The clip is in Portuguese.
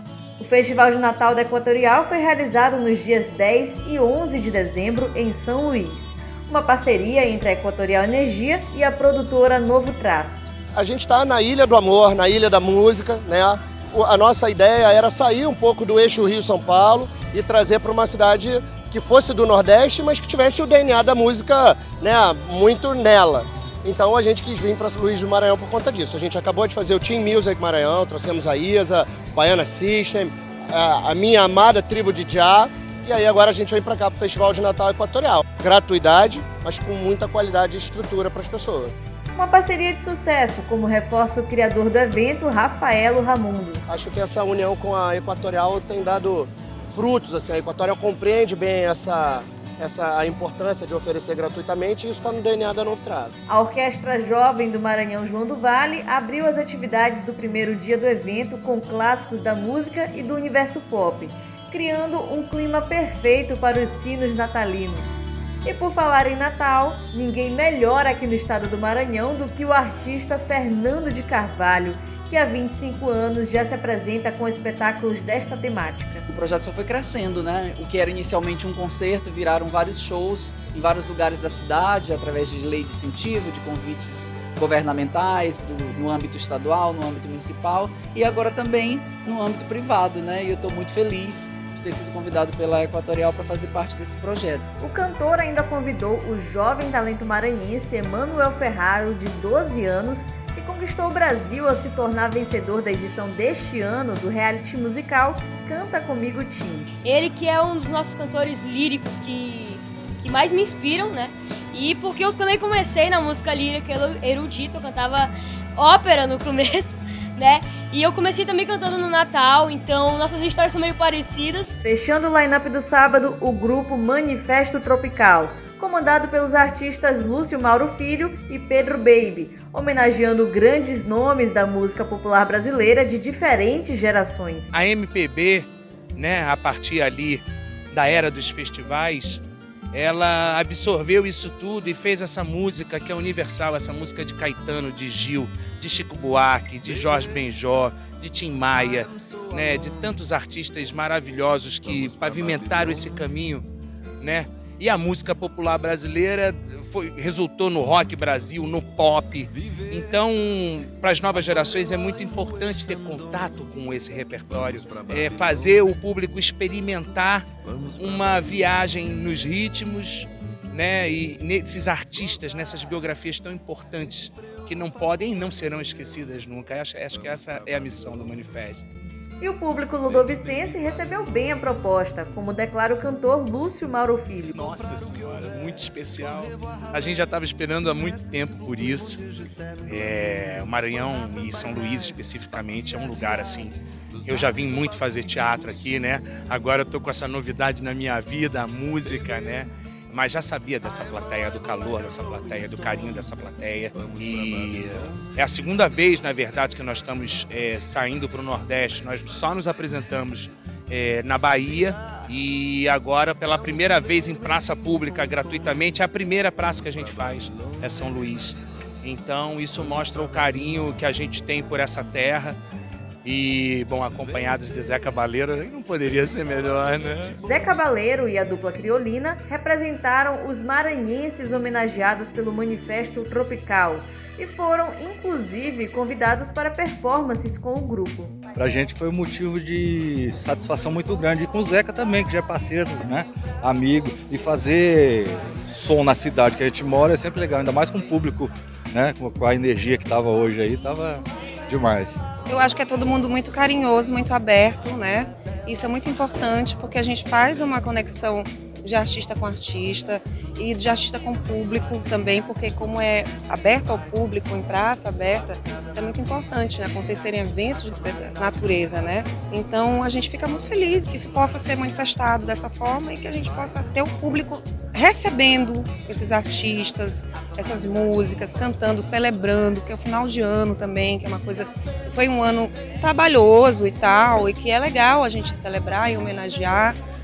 O Festival de Natal da Equatorial foi realizado nos dias 10 e 11 de dezembro em São Luís, uma parceria entre a Equatorial Energia e a produtora Novo Traço. A gente está na Ilha do Amor, na Ilha da Música, né? A nossa ideia era sair um pouco do eixo Rio-São Paulo e trazer para uma cidade que fosse do Nordeste, mas que tivesse o DNA da música né, muito nela. Então a gente quis vir para Luiz do Maranhão por conta disso. A gente acabou de fazer o Team Music Maranhão, trouxemos a Isa, Baiana System, a, a minha amada tribo de Já, e aí agora a gente vem para cá para o Festival de Natal Equatorial. Gratuidade, mas com muita qualidade e estrutura para as pessoas. Uma parceria de sucesso, como reforça o criador do evento, Rafaelo Ramundo. Acho que essa união com a Equatorial tem dado frutos. Assim, a Equatorial compreende bem essa, essa a importância de oferecer gratuitamente e isso está no DNA da Novo Trave. A Orquestra Jovem do Maranhão João do Vale abriu as atividades do primeiro dia do evento com clássicos da música e do universo pop, criando um clima perfeito para os sinos natalinos. E por falar em Natal, ninguém melhor aqui no estado do Maranhão do que o artista Fernando de Carvalho, que há 25 anos já se apresenta com espetáculos desta temática. O projeto só foi crescendo, né? O que era inicialmente um concerto, viraram vários shows em vários lugares da cidade, através de lei de incentivo, de convites governamentais, do, no âmbito estadual, no âmbito municipal e agora também no âmbito privado, né? E eu estou muito feliz ter sido convidado pela Equatorial para fazer parte desse projeto. O cantor ainda convidou o jovem talento maranhense Emanuel Ferraro, de 12 anos, que conquistou o Brasil ao se tornar vencedor da edição deste ano do reality musical Canta Comigo Tim. Ele que é um dos nossos cantores líricos que, que mais me inspiram, né? E porque eu também comecei na música lírica erudita, eu cantava ópera no começo, né? E eu comecei também cantando no Natal, então nossas histórias são meio parecidas. Fechando o line-up do sábado, o grupo Manifesto Tropical, comandado pelos artistas Lúcio Mauro Filho e Pedro Baby, homenageando grandes nomes da música popular brasileira de diferentes gerações. A MPB, né, a partir ali da era dos festivais, ela absorveu isso tudo e fez essa música que é universal, essa música de Caetano, de Gil, de Chico Buarque, de Jorge Benjó, de Tim Maia, né, de tantos artistas maravilhosos que pavimentaram esse caminho, né? E a música popular brasileira foi, resultou no rock Brasil, no pop. Então, para as novas gerações é muito importante ter contato com esse repertório, é fazer o público experimentar uma viagem nos ritmos, né? E nesses artistas, nessas biografias tão importantes que não podem e não serão esquecidas nunca. Acho, acho que essa é a missão do manifesto. E o público ludovicense recebeu bem a proposta, como declara o cantor Lúcio Mauro Filho. Nossa Senhora, muito especial. A gente já estava esperando há muito tempo por isso. É, o Maranhão e São Luís especificamente é um lugar assim. Eu já vim muito fazer teatro aqui, né? Agora eu tô com essa novidade na minha vida, a música, né? Mas já sabia dessa plateia, do calor dessa plateia, do carinho dessa plateia. E é a segunda vez, na verdade, que nós estamos é, saindo para o Nordeste. Nós só nos apresentamos é, na Bahia e agora, pela primeira vez em praça pública, gratuitamente, é a primeira praça que a gente faz é São Luís. Então, isso mostra o carinho que a gente tem por essa terra e, bom, acompanhados de Zé Cabaleiro, não poderia ser melhor, né? Zé Cabaleiro e a dupla criolina representaram os maranhenses homenageados pelo Manifesto Tropical e foram, inclusive, convidados para performances com o grupo. Pra gente foi um motivo de satisfação muito grande. E com o Zeca também, que já é parceiro, né? Amigo. E fazer som na cidade que a gente mora é sempre legal, ainda mais com o público, né? Com a energia que tava hoje aí, tava demais. Eu acho que é todo mundo muito carinhoso, muito aberto, né? Isso é muito importante porque a gente faz uma conexão de artista com artista e de artista com público também, porque como é aberto ao público, em praça aberta, isso é muito importante, né? Acontecerem eventos de natureza, né? Então a gente fica muito feliz que isso possa ser manifestado dessa forma e que a gente possa ter o público recebendo esses artistas, essas músicas, cantando, celebrando, que é o final de ano também, que é uma coisa. Foi um ano trabalhoso e tal, e que é legal a gente celebrar e homenagear